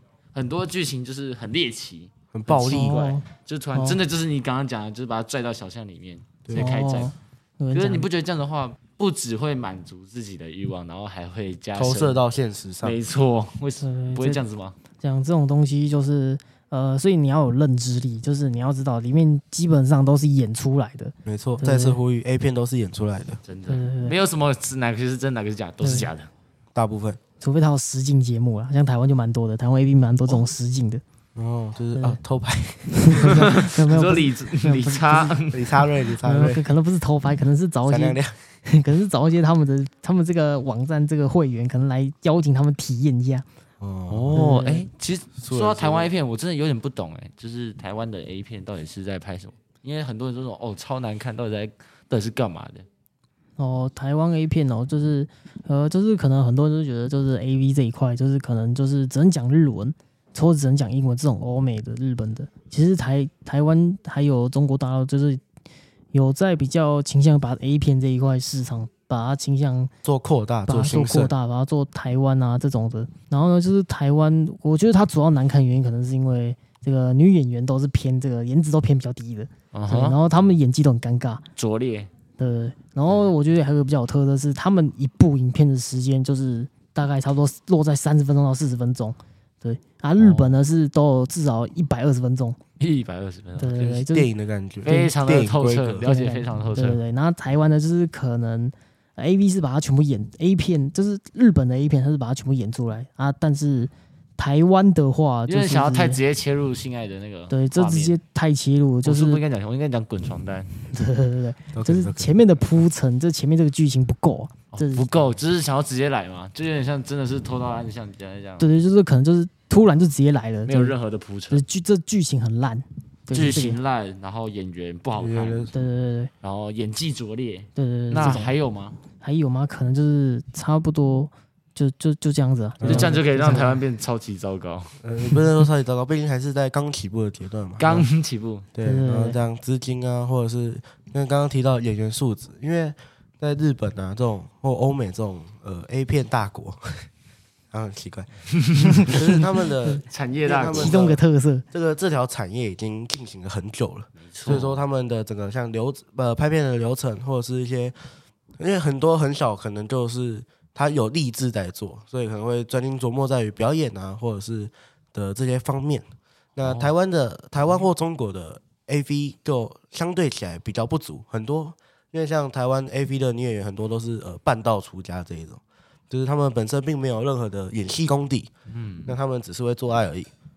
很多剧情就是很猎奇，很暴例力，外哦就是突然、哦真的就是你刚刚讲的，就是把他拽到小巷里面直接开战。哦有人可是讲你不觉得这样的话，不只会满足自己的欲望，然后还会加深投射？到现实上。没错，为什对么不会这样子吗？讲这种东西就是呃，所以你要有认知力，就是你要知道里面基本上都是演出来的，没错，对再次呼吁，A 片都是演出来的，真的对对对没有什么是哪个是真，哪个是假，都是对假的。大部分。除非它有实境节目啦，像台湾就蛮多的，台湾 A B 蛮多这种实境的，哦，就是对啊，偷拍没有没你有说不是理理差，李查瑞，李查没有没瑞 有，可能不是偷拍，可能是找一闪亮些，亮。可能是找一些他们的他们这个网站这个会员，可能来邀请他们体验一下。 哦，哦，对哎、其实说说到来台湾 A 片，我真的有点不懂哎、就是台湾的 A 片到底是在拍什么？因为很多人都说哦超难看，到底在到底是干嘛的？哦，台湾 A 片哦，就是呃，就是可能很多人都觉得就是 A V 这一块，就是可能就是只能讲日文，或者只能讲英文这种欧美的、日本的，其实台台湾还有中国大陆，就是有在比较倾向把 A 片这一块市场，把它倾向做扩大，把它做做兴扩盛，大，把它做台湾啊这种的。然后呢，就是台湾，我觉得它主要难看的原因可能是因为这个女演员都是偏这个颜值都偏比较低的，嗯啊对然哼，后她们演技都很尴尬。拙劣，对，然后我觉得还有一个比较有特色的是，他们一部影片的时间就是大概差不多落在三十分钟到四十分钟。对哦啊，日本呢是都有至少一百二十分钟。一百二十分对钟，对对，就是电影的感觉，非常电的影透规彻，格了解非常透对对彻。对，然后台湾呢，就是可能 A V 是把它全部演 A 片，就是日本的 A 片，它是把它全部演出来啊。但是台湾的话，因就为是想要太直接切入性爱的那个画面，对，这直接太切入，我就是是不应该讲，我应该讲滚床单，对对对对，都可就以是前面的铺陈，这前面这个剧情不够啊，哦这是不够，只是想要直接来嘛，就有点像真的是偷到暗巷这样这样，对对，就是可能就是突然就直接来了，没有就任何的铺就是陈，剧这剧情很烂，对剧，是这个情烂，然后演员不好都可以都可看，以对对然后演技拙劣，对对对对，那这种还有吗？还有吗？可能就是差不多，就就就这样子啊，就这样就可以让台湾。湾变超级糟糕，呃，不能说超级糟糕，毕竟还是在刚起步的阶段嘛。刚起步，对，对对然后对这样资金啊，或者是跟刚刚提到演员素质，因为在日本啊这种或欧美这种呃 A 片大国， 啊很奇怪， 就是他们的 产业大因为他国们其，中一个特色，这个这条产业已经进行了很久了，所所以说他们的整个像流呃拍片的流程或者是一些，因为很多很小可能就是他有立志在做，所以可能会专心琢磨在于表演啊或者是的这些方面。那哦台湾的、台湾或中国的 A V 就相对起来比较不足，很多因为像台湾 A V 的女演员很多都是呃半道出家这一种，就是他们本身并没有任何的演戏功底，嗯，那他们只是会做爱而已。